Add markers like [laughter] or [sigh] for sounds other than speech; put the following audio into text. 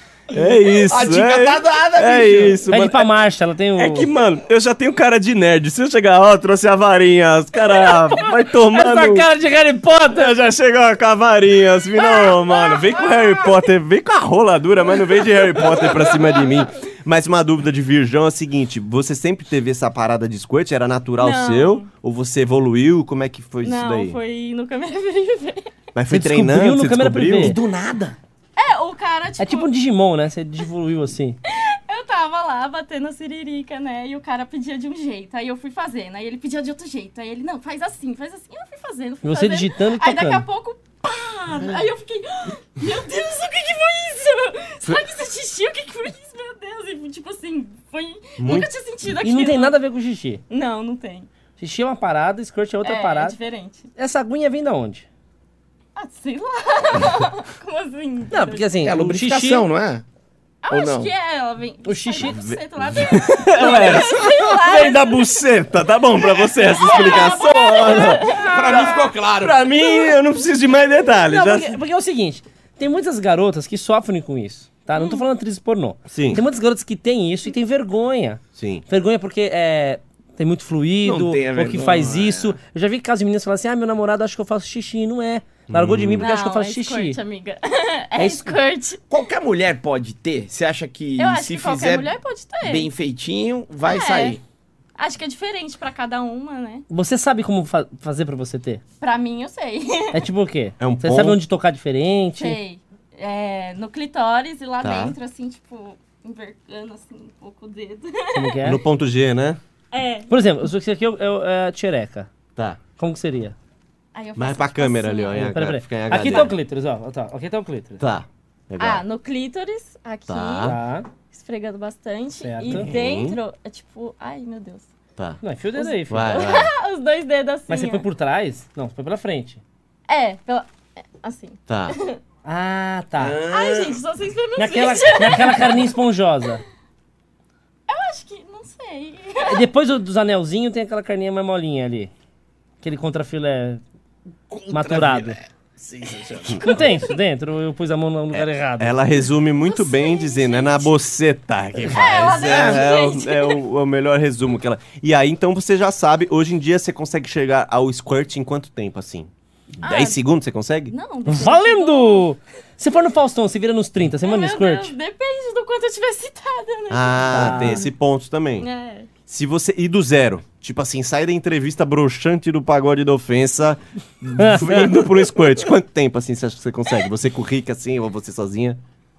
É isso, A dica é, tá dada, É bicho. isso, Pede mano. pra Marcha, ela tem o... É que, mano, eu já tenho cara de nerd. Se eu chegar, ó, trouxe a varinha, os caras vai tomando. Essa cara de Harry Potter! Eu já chego ó, com a varinha, assim, não, mano, vem com Harry Potter, vem com a rola dura, mas não vem de Harry Potter pra cima de mim. Mas uma dúvida de Virgão é a seguinte, você sempre teve essa parada de squirt? Era natural Não. seu? Ou você evoluiu? Como é que foi isso não, daí? foi no câmera privê. Mas foi Você treinando, descobriu no você câmera descobriu? privê. Do nada. É, o cara, tipo, É tipo um Digimon, né? Você evoluiu assim. É eu tava lá batendo a siririca, né? E o cara pedia de um jeito. Aí eu fui fazendo. Aí ele pedia de outro jeito. Aí ele, não, faz assim, faz assim. Eu fui fazendo, E fui você fazendo. digitando e Aí daqui a tocando. É. pouco, pá! Aí eu fiquei, "Ah, meu Deus, o que que foi isso? Será que isso é xixi? O que que foi isso? Meu Deus. E, tipo assim, foi... Nunca tinha sentido E aquilo. não tem nada a ver com xixi. Não, não tem. Xixi é uma parada, squirt é outra é, É parada. diferente. Essa aguinha vem da onde? Ah, sei lá. [laughs] Como assim? Não, porque assim, É a o lubrificação, xixi... não é? Ah, ou acho não? que é, ela vem... O xixi- Sai da [laughs] buceta lá dentro. Sei lá. Vem da buceta, tá bom pra você essa explicação? Pra mim ficou claro. pra mim, eu não preciso de mais detalhes. Não, já- porque, porque é o seguinte, tem muitas garotas que sofrem com isso, tá? Hum. Não tô falando atriz pornô. Sim. Tem muitas garotas que têm isso e tem vergonha. Sim. Vergonha porque é, tem muito fluido, Não tem a ou que vergonha, faz é. isso. Eu já vi casos de meninas falando assim, ah, meu namorado acha que eu faço xixi. Não é. Largou de mim porque Não, acha que eu faço é xixi. squirt, amiga. [laughs] É É, isso- squirt. Qualquer mulher pode ter? Você acha que Eu acho se que qualquer fizer mulher pode ter. bem feitinho, vai É. sair? Acho que é diferente pra cada uma, né? Você sabe como fa- fazer pra você [laughs] ter? Pra mim, eu sei. É tipo o quê? É um Você pom- sabe onde tocar diferente? [laughs] sei. É, no clitóris e lá Tá. dentro, assim, tipo, envergando, assim, um pouco o dedo. [laughs] Como que é? No ponto G, né? É. Por exemplo, isso aqui é, o- é o- é a tchereca. Tá. Como que seria? Aí eu faço, Mas pra tipo, câmera assim, ali, ó. ó. em Pera, H- pera. Fica em Aqui HD. tá o clítoris, ó. ó, Tá. Aqui tá o clítoris. Tá. Legal. Ah, no clítoris, aqui, Tá. Tá. esfregando bastante. Certo. E Uhum. dentro, é tipo, ai, meu Deus. Tá. Não, enfia o dedo aí, filho. Vai, vai. Ah, Os dois dedos assim. Mas você ó. foi por trás? Não, você foi pela frente. É, pela... é, assim. Tá. Ah, tá. Ai, gente, só vocês verem meus Naquela, vídeos. naquela carninha esponjosa. Acho que, não sei. E depois do- dos anelzinhos tem aquela carninha mais molinha ali. Aquele contrafilé maturado. Sensacional. Não tem isso dentro? Eu pus a mão no lugar É, errado. Ela resume muito bem dizendo, é na boceta que faz. É, é o, é o- é o melhor resumo que ela. E aí, então você já sabe, hoje em dia você consegue chegar ao squirt em quanto tempo, assim? 10 segundos você consegue? Não, depende do- Valendo! Se for no Faustão, você vira nos 30, você manda Meu squirt. Deus, depende do quanto eu tiver citada, né? Ah, Ah. tem esse ponto também. É. Se você. E do zero. Tipo assim, sai da entrevista broxante do pagode da ofensa, indo pro squirt. Quanto tempo assim você acha que você consegue? Você com o Rick assim, ou você sozinha?